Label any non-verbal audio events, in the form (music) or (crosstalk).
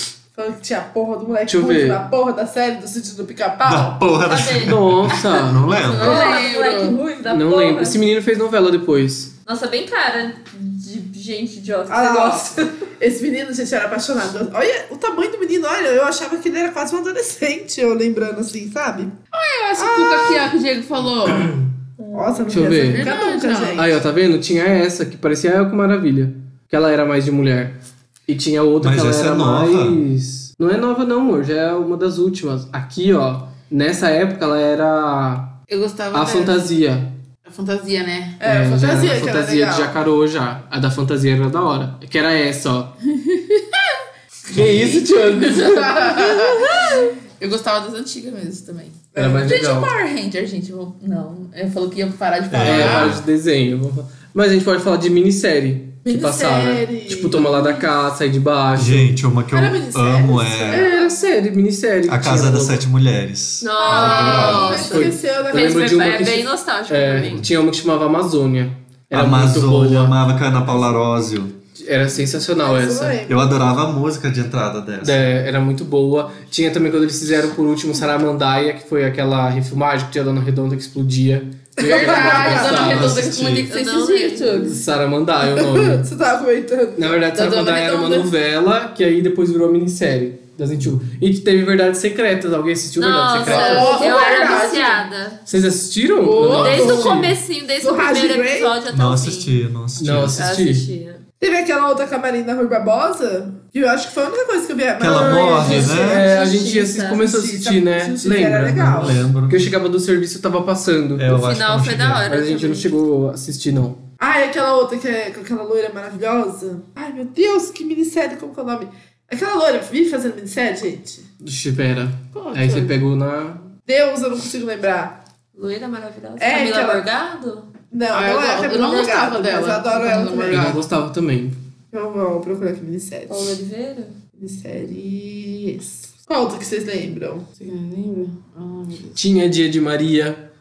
Falando que tinha a porra do moleque Deixa eu puto ver. na porra da série do sítio do Da pica-pau. porra da. Tá vendo? Nossa, Não lembro. Moleque ruim (laughs) da não porra. lembro. Esse menino fez novela depois. Nossa, bem cara de gente idiota que Ah, você lá, ó. gosta. Esse menino, gente, era apaixonado. Olha o tamanho do menino, olha, eu achava que ele era quase um adolescente, eu lembrando assim, sabe? Eu acho que o Cuca aqui, ó, que o Diego falou. Nossa, não Deixa eu queria ver. essa nunca, Verdade, nunca, ó. gente. Aí, ó, tá vendo? Tinha essa, que parecia a Elco Maravilha. Que ela era mais de mulher. E tinha outra Mas que ela essa é era nova. mais. Não é nova, não, amor. Já é uma das últimas. Aqui, ó. Nessa época, ela era Eu gostava a dessa. fantasia. A fantasia, né? É, a já fantasia, era a que era fantasia legal. de Jacarô já. A da fantasia era da hora. É Que era essa, (laughs) ó. que isso, Tiago? Eu gostava das antigas mesmo também. Era mais gente, legal. o Power Ranger, gente. eu vou- Não, eu falou que ia parar de falar. É, vários de desenho. Vamos falar. Mas a gente pode falar de minissérie que Minissérie. passava. Tipo, Toma lá da casa, sai de baixo. Gente, uma que eu Era minissérie, amo sério? é É, era série, minissérie. que A Casa tinha das no- Sete Mulheres. Ah, Nossa. Foi. esqueceu da Eu lembro de uma é que- bem nostálgico pra É, mim. tinha uma que chamava Amazônia. Era muito Amazônia, boa. né? amava com a Ana Paula Arósio. Era sensacional Isso eu essa. lembro. Eu adorava a música de entrada dessa. É, era muito boa. Tinha também quando eles fizeram por último Saramandaia, que foi aquela refilmagem que tinha a Dona Redonda que explodia. (laughs) Verdade, a dona Gostava, Redonda que assisti. comunica que Eu não vocês dias, Saramandaia é o nome. Você tava comentando. Na verdade, Da Saramandaia Dona era uma Redonda. novela que aí depois virou uma minissérie das 21. E que teve Verdades Secretas. Alguém assistiu Verdades Nossa, Secretas? Secreto. eu era Verdade. viciada. Vocês assistiram? Oh, Não, Desde o assisti. comecinho, desde o Do Rádio primeiro Grey? episódio até Não o fim. assisti, não assisti. Não Eu assisti. assistia. Teve aquela outra camarina Rui Barbosa, que eu acho que foi a única coisa que eu vi. Que ela Mas- morre, né? Justiça, É, a gente Justiça. assi- começou a assistir, né? Justiça Lembra? Era legal. Não lembro. Porque eu chegava do serviço e tava passando. É, eu acho O que final não foi cheguei. da hora. Mas a gente não também. chegou a assistir, não. Ah, e aquela outra que é com aquela loira maravilhosa. Ai, meu Deus, que minissérie, como que é o nome? Aquela loira, vi fazendo minissérie, gente? Espera. Aí você pegou na. Deus, eu não consigo lembrar. Loira maravilhosa. É, Camila aquela- Morgado? Não, Ah, eu não é a go- eu Camila não gostava Morgado, dela. Mas eu adoro Eu ela não Eu Uhum. também. gostava. não gostava também. Então vamos procurar aqui minissérie. Paula Oliveira? Minisséries. Qual outra que vocês lembram? Você não lembra? Ah, meu Deus. Tinha Dia de Maria.